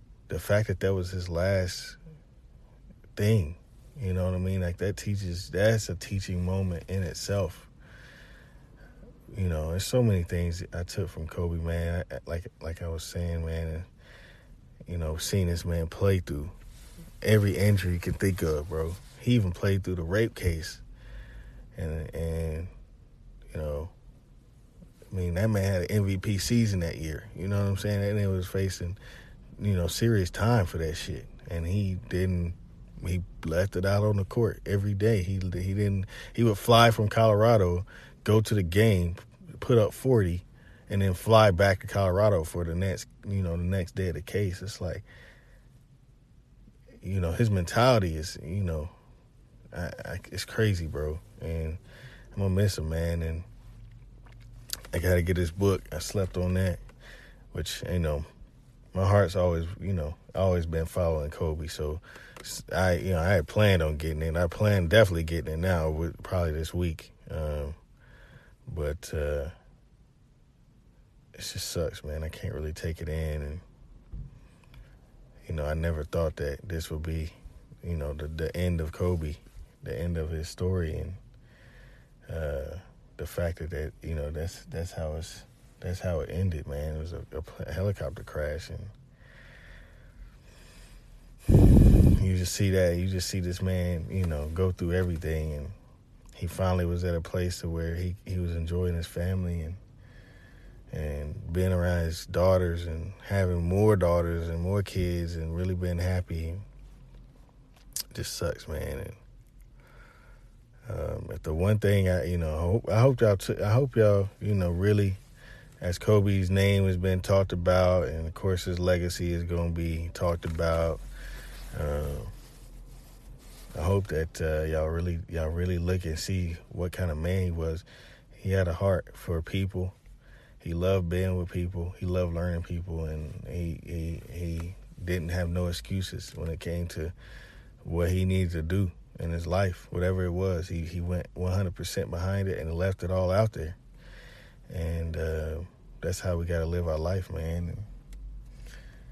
the fact that that was his last thing, you know what I mean? Like that teaches that's a teaching moment in itself you know, there's so many things I took from Kobe, man. I, like like I was saying, man, and, you know, seeing this man play through every injury you can think of, bro. He even played through the rape case, and and mean that man had an MVP season that year. You know what I'm saying? And he was facing, you know, serious time for that shit, and he didn't. He left it out on the court every day. He he didn't. He would fly from Colorado go to the game, put up 40, and then fly back to Colorado for the next, you know, the next day of the case. It's like, you know, his mentality is, you know, I, I, it's crazy, bro. And I'm gonna miss him, man. And I gotta get this book. I slept on that, which you know, my heart's always, you know, always been following Kobe. So I, you know, I had planned on getting it. I plan definitely getting it now, with probably this week. Um, but uh, it just sucks, man. I can't really take it in, and you know, I never thought that this would be, you know, the the end of Kobe, the end of his story, and uh, the fact that that you know that's that's how it's that's how it ended, man. It was a, a helicopter crash, and you just see that you just see this man, you know, go through everything and he finally was at a place to where he, he was enjoying his family and and being around his daughters and having more daughters and more kids and really being happy just sucks man and um, if the one thing I you know I hope I hope y'all t- I hope y'all you know really as Kobe's name has been talked about and of course his legacy is going to be talked about uh, I hope that uh, y'all really y'all really look and see what kind of man he was. He had a heart for people. He loved being with people. He loved learning people, and he he he didn't have no excuses when it came to what he needed to do in his life, whatever it was. He he went 100% behind it and left it all out there. And uh, that's how we got to live our life, man. And